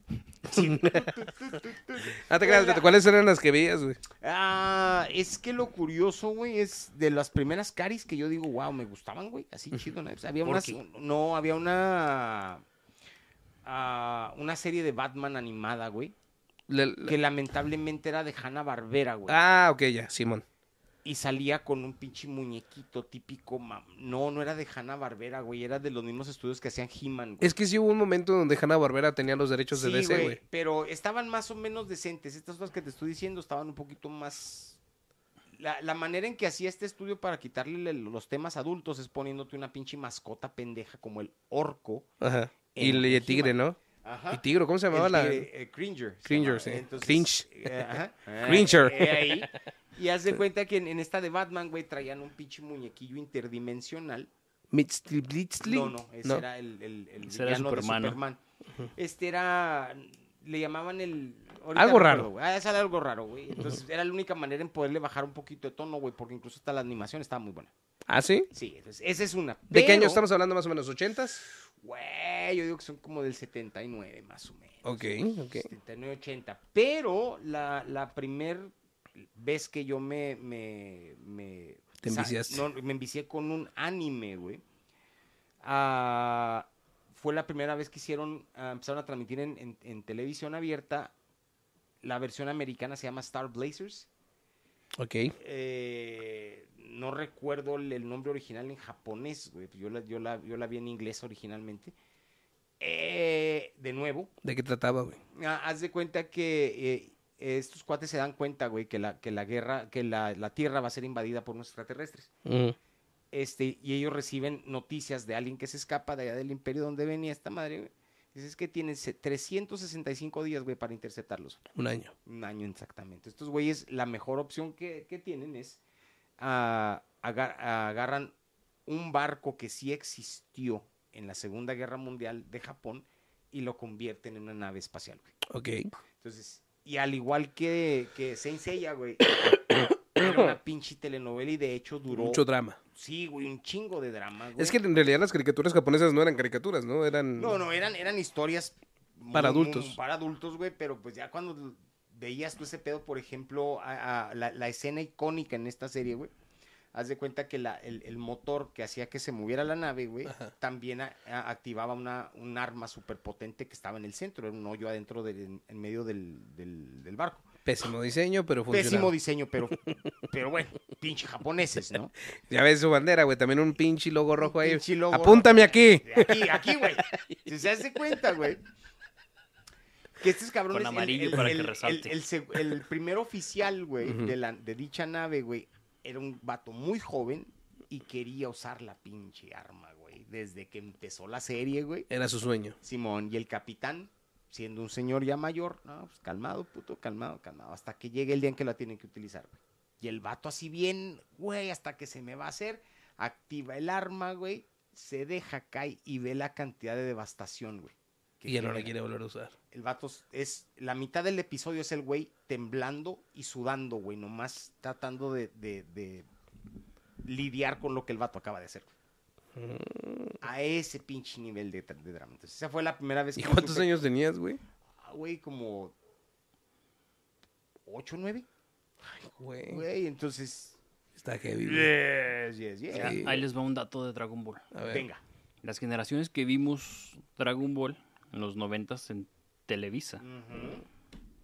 ah, te creas, Beto, ¿cuáles eran las que veías, güey? Ah, es que lo curioso, güey, es de las primeras caris que yo digo, wow, me gustaban, güey, así chido, ¿no? Pues, Había ¿Por unas- qué? no, había una, ah, una serie de Batman animada, güey, La- la- que lamentablemente era de Hanna Barbera, güey, Ah, ok, ya, Simón. y salía con un pinche muñequito típico, mam- no, no era de Hanna Barbera, güey, era de los mismos estudios que hacían He-Man, güey. Es que sí hubo un momento donde Hanna-Barbera tenía los derechos de DC, güey. Pero estaban más o menos decentes. Estas cosas que te estoy diciendo estaban un poquito más. La, la manera en que hacía este estudio para quitarle le- los temas adultos es poniéndote una pinche mascota pendeja como el orco. Ajá. Y, En le- y el tigre, He-Man. ¿no? Y tigre, ¿cómo se El llamaba la...? tigre, eh, Cringer. se Cringer, llamaba. sí. Entonces, Cringe. eh, ajá. Eh, Cringer. eh, ahí. Y haz de cuenta que en, en esta de Batman, güey, traían un pinche muñequillo interdimensional Mitzli- Blitzli? No, no, ese era el, el, el Ese era villano de Superman, ¿no? Superman. Este era, le llamaban el... ahorita Algo me raro. acuerdo, güey. Ah, ese era algo raro, güey. Entonces era la única manera en poderle bajar un poquito de tono, güey, porque incluso hasta la animación estaba muy buena. ¿Ah, sí? Sí, entonces, esa es una. ¿De qué Pero, año estamos hablando más o menos? ¿80s? Güey, yo digo que son como del 79 más o menos. Ok, ok. 79, 80. Pero la, la primer vez que yo me... me, me- Te o sea, enviciaste. no, me envicié con un anime, güey. Ah, fue la primera vez que hicieron, ah, empezaron a transmitir en, en- en televisión abierta. La versión americana se llama Star Blazers. Ok. Eh, no recuerdo el, el nombre original en japonés, güey. Yo la, yo, la, yo la vi en inglés originalmente. Eh, de nuevo, ¿De qué trataba, güey? Ah, haz de cuenta que eh, estos cuates se dan cuenta, güey, que la, que la guerra, que la, la Tierra va a ser invadida por unos extraterrestres. Este, y ellos reciben noticias de alguien que se escapa de allá del imperio donde venía esta madre, güey. Dices que tienen se- 365 días, güey, para interceptarlos. Un año. Un año exactamente. Estos güeyes, la mejor opción que, que tienen es ah, agar- agarran un barco que sí existió en la Segunda Guerra Mundial de Japón y lo convierten en una nave espacial, güey. Ok. Entonces, y al igual que, que Saint Seiya, güey, era una pinche telenovela y de hecho duró. Mucho drama. sí, güey, un chingo de drama, güey. Es que en realidad las caricaturas japonesas no eran caricaturas, ¿no? Eran... No, no, eran, eran historias. muy- Para muy- adultos. para adultos, güey, pero pues ya cuando veías tú ese pedo, por ejemplo, a- a la, la escena icónica en esta serie, güey. Haz de cuenta que la- el, el motor que hacía que se moviera la nave, güey, también a- a- activaba una, un arma superpotente que estaba en el centro, era un hoyo adentro, del- en, en medio del- del- del barco. Pésimo diseño, pero Pésimo funcionaba. diseño, pero, pero bueno, pinche japoneses, ¿no? Ya ves su bandera, güey. También un pinche logo rojo ahí. pinche logo Apúntame aquí. Aquí, aquí, güey. Si se hace cuenta, güey. Que estos cabrones. Con amarillo para que resalte. el seg- el primer oficial, güey, de, la- de dicha nave, güey, era un vato muy joven y quería usar la pinche arma, güey. Desde que empezó la serie, güey. Era su sueño. Simón y el capitán, siendo un señor ya mayor, no, pues calmado, puto, calmado, calmado, hasta que llegue el día en que la tienen que utilizar, güey. Y el vato así bien, güey, hasta que se me va a hacer, activa el arma, güey, se deja, cae y ve la cantidad de devastación, güey. que Y ya no la genera. quiere volver a usar. El vato es- es, la mitad del episodio es el güey temblando y sudando, güey, nomás tratando de, de- de lidiar con lo que el vato acaba de hacer. güey. Mm. A ese pinche nivel de, de drama. Entonces, esa fue la primera vez que... ¿Y yo cuántos supe- años tenías, güey? Ah, Güey, como... ¿Ocho, nueve? Güey. Güey, entonces... Está heavy. güey. Yes, yes, yes. Sí. Ahí les va un dato de Dragon Ball. A ver. Venga. Las generaciones que vimos Dragon Ball en los noventas en Televisa, Ujú.